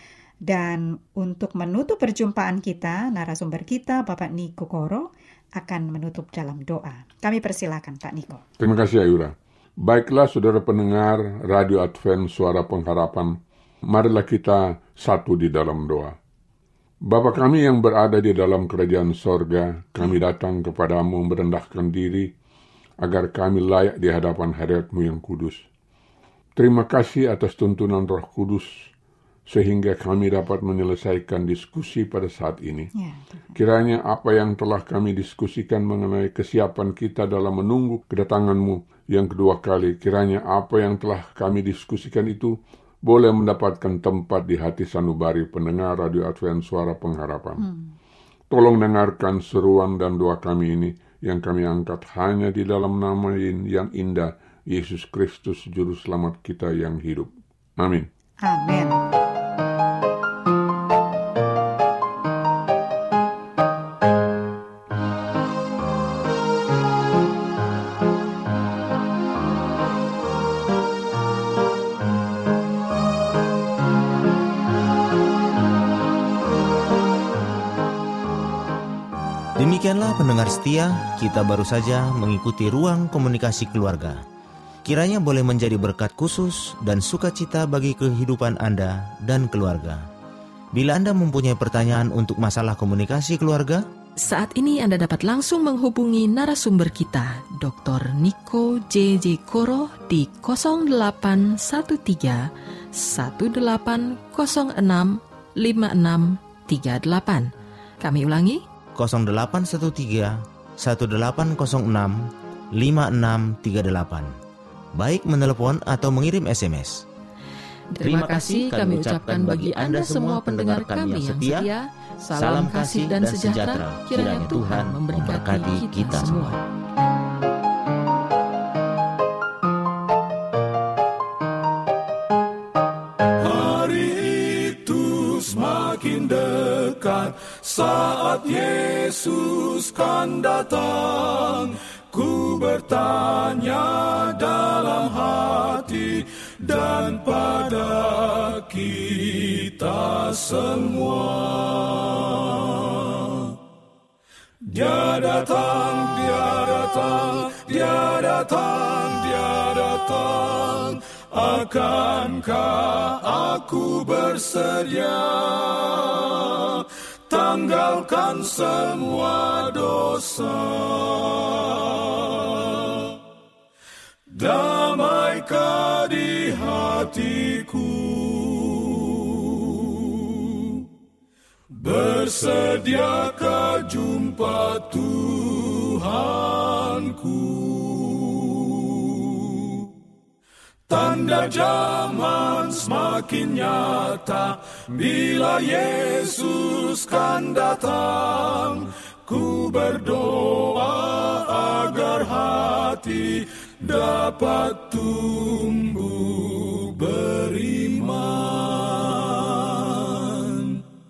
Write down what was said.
Dan untuk menutup perjumpaan kita, narasumber kita Bapak Niko Koro akan menutup dalam doa. Kami persilakan Pak Niko. Terima kasih Ayura. Baiklah saudara pendengar Radio Advent Suara Pengharapan, marilah kita satu di dalam doa. Bapa kami yang berada di dalam kerajaan sorga, kami datang kepadamu merendahkan diri, agar kami layak di hadapan hadiratmu yang kudus. Terima kasih atas tuntunan roh kudus, sehingga kami dapat menyelesaikan diskusi pada saat ini. Ya, Kiranya apa yang telah kami diskusikan mengenai kesiapan kita dalam menunggu kedatanganmu yang kedua kali, kiranya apa yang telah kami diskusikan itu boleh mendapatkan tempat di hati sanubari pendengar Radio Advent Suara Pengharapan. Tolong dengarkan seruan dan doa kami ini yang kami angkat hanya di dalam nama yang indah, Yesus Kristus Juru Selamat kita yang hidup. Amin. Amin. Setia, kita baru saja mengikuti ruang komunikasi keluarga. Kiranya boleh menjadi berkat khusus dan sukacita bagi kehidupan Anda dan keluarga. Bila Anda mempunyai pertanyaan untuk masalah komunikasi keluarga, Saat ini Anda dapat langsung menghubungi narasumber kita, Dr. Niko J.J. Koro di 0813 1806 5638. Kami ulangi, 0813 1806 5638. Baik menelepon atau mengirim SMS. Terima kasih kami ucapkan bagi Anda semua pendengar kami yang setia. Salam kasih dan sejahtera. Kiranya Tuhan memberkati kita semua. Saat Yesus kan datang. Ku bertanya dalam hati dan pada kita semua. Dia datang, dia datang, dia datang, dia datang. Akankah aku bersedia tanggalkan semua dosa? Damaikah di hatiku? Bersediakah jumpa Tuhanku? Tanda zaman semakin nyata bila Yesus kan datang. Ku berdoa agar hati dapat tumbuh beriman.